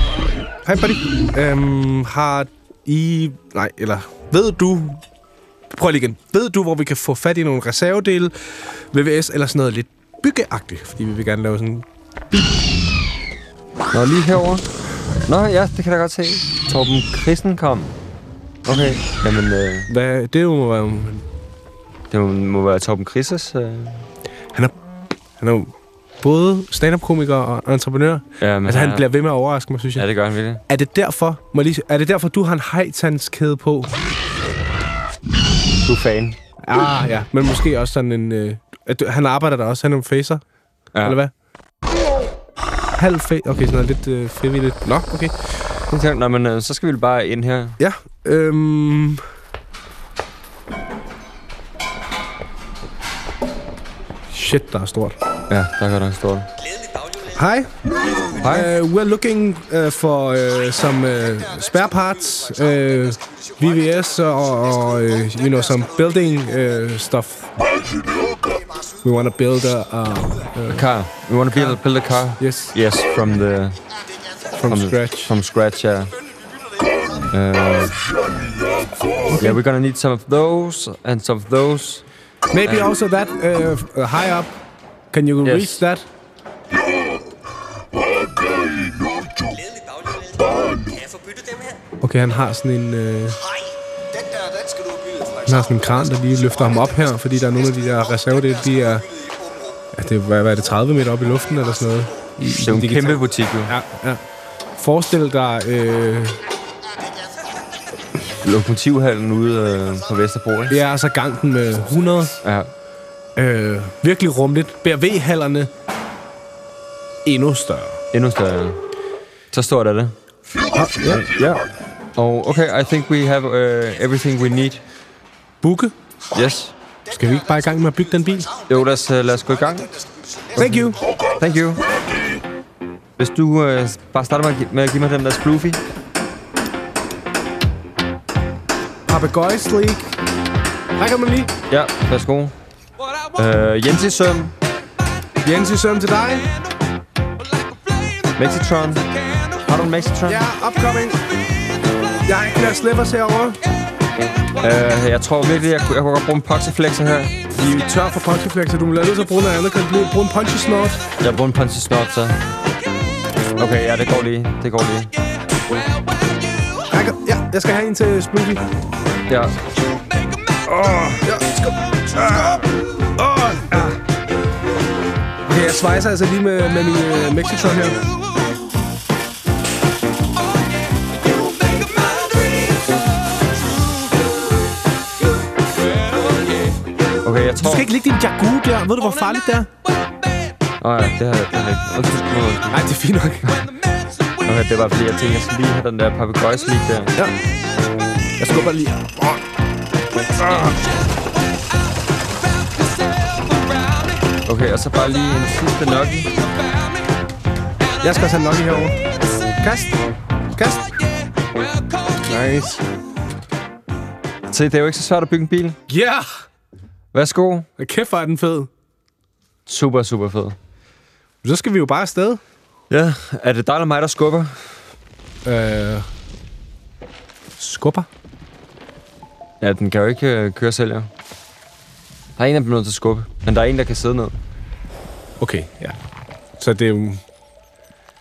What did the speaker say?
Hej, buddy. Øhm, har I... Nej, eller... Ved du... Prøv lige igen. Ved du, hvor vi kan få fat i nogle reservedele, VVS eller sådan noget lidt byggeagtigt? Fordi vi vil gerne lave sådan... Nå, lige herover. Nå, ja, det kan jeg da godt se. Torben Christen kom. Okay, jamen, øh, Hvad, det er jo... Øhm, det må, må være Torben Christes. Øh. han, er, han er jo både stand-up-komiker og entreprenør. Ja, men Altså, han bliver ved med at overraske mig, synes jeg. Ja, det gør han virkelig. Er det derfor, må jeg lige, er det derfor du har en hejtandskæde på? Du er fan. Ah, ja. Men måske også sådan en... Øh, at du, han arbejder der også. Han er en facer, Ja. ja. eller hvad? Halv fa... Okay, sådan noget lidt øh, frivilligt. Nå, okay. Det tænkte, Nå, men øh, så skal vi bare ind her. Ja, øhm... Shit, der er stort. Ja, der kan der stå. Hi. Hej. Uh, we're looking uh, for uh, some uh, spare parts, uh, VVS og, og uh, you know some building uh, stuff. We want to build a uh, Car. We want to build, build a car. yes Yes, from the from the- scratch. from scratch, yeah. Uh, yeah, we're gonna need some of those and some of those. Maybe also that uh, f- uh, high up. Can you Yes. reach that? Kan jeg få byttet dem her? Okay, han har sådan en uh, Nej, den der, den skal du have byttet, Frederik. han har sådan en kran, der lige løfter ham op her, fordi der er nogle af de der reservedele, de er ja, det er, hvad, hvad er det 30 meter op i luften eller sådan noget. I, i Det er jo en digital- kæmpe butik, jo. Ja, ja. Forestil dig øh, Lokomotivhallen ude øh, på Vesterbro, ikke? Det er altså gangen med 100. Ja. Øh, virkelig rumligt. BRV-hallerne. Endnu større. Endnu større. Så stort er det. Ja, ja. Og okay, I think we have uh, everything we need. Bukke. Yes. Skal vi ikke bare i gang med at bygge den bil? Jo, lad os, øh, lad os gå i gang. Thank you. Thank you. Hvis du øh, bare starter med at, gi- med at give mig den der sploofy. Papagøjs League. Her kan man lige. Ja, værsgo. Øh, Jensi Søm, Jens, i søm til dig. Mexitron. Har du en Mexitron? Ja, upcoming. Jeg har ikke flere slippers herovre. Øh, jeg tror virkelig, jeg, kunne- jeg kunne godt bruge en poxiflexer her. Vi er tør for poncheflexer. Du må lade nødt til at bruge noget andet. Kan du bruge- bruge en ponchesnort? Jeg bruger en Ponzi Snort, så. Okay, ja, det går lige. Det går lige. Jeg, kan, ja, jeg skal have en til Spooky. Ah. Ja. Okay, jeg svejser altså lige med, med min øh, Mexitron her. Okay, jeg Du tror... skal ikke ligge din jagu der. Ved du, hvor farligt det er? Åh, ja, det har jeg det har jeg ikke. Undskyld, undskyld. Nej, det er fint nok. Okay, det var fordi, jeg tænkte, jeg skal lige have den der papegøjs lige der. Jeg skubber lige. Okay, og så bare lige en sidste nokkie. Jeg skal også have Lucky herovre. Kast. Kast. Nice. Se, det er jo ikke så svært at bygge en bil. Ja! Værsgo. Yeah! Kæft, hvor er den fed. Super, super fed. Så skal vi jo bare afsted. Ja, er det dig eller mig, der skubber? Øh. Skubber. Ja, den kan jo ikke øh, køre selv, jo. Der er en, der bliver nødt til at skubbe, men der er en, der kan sidde ned. Okay, ja. Så det er jo... Men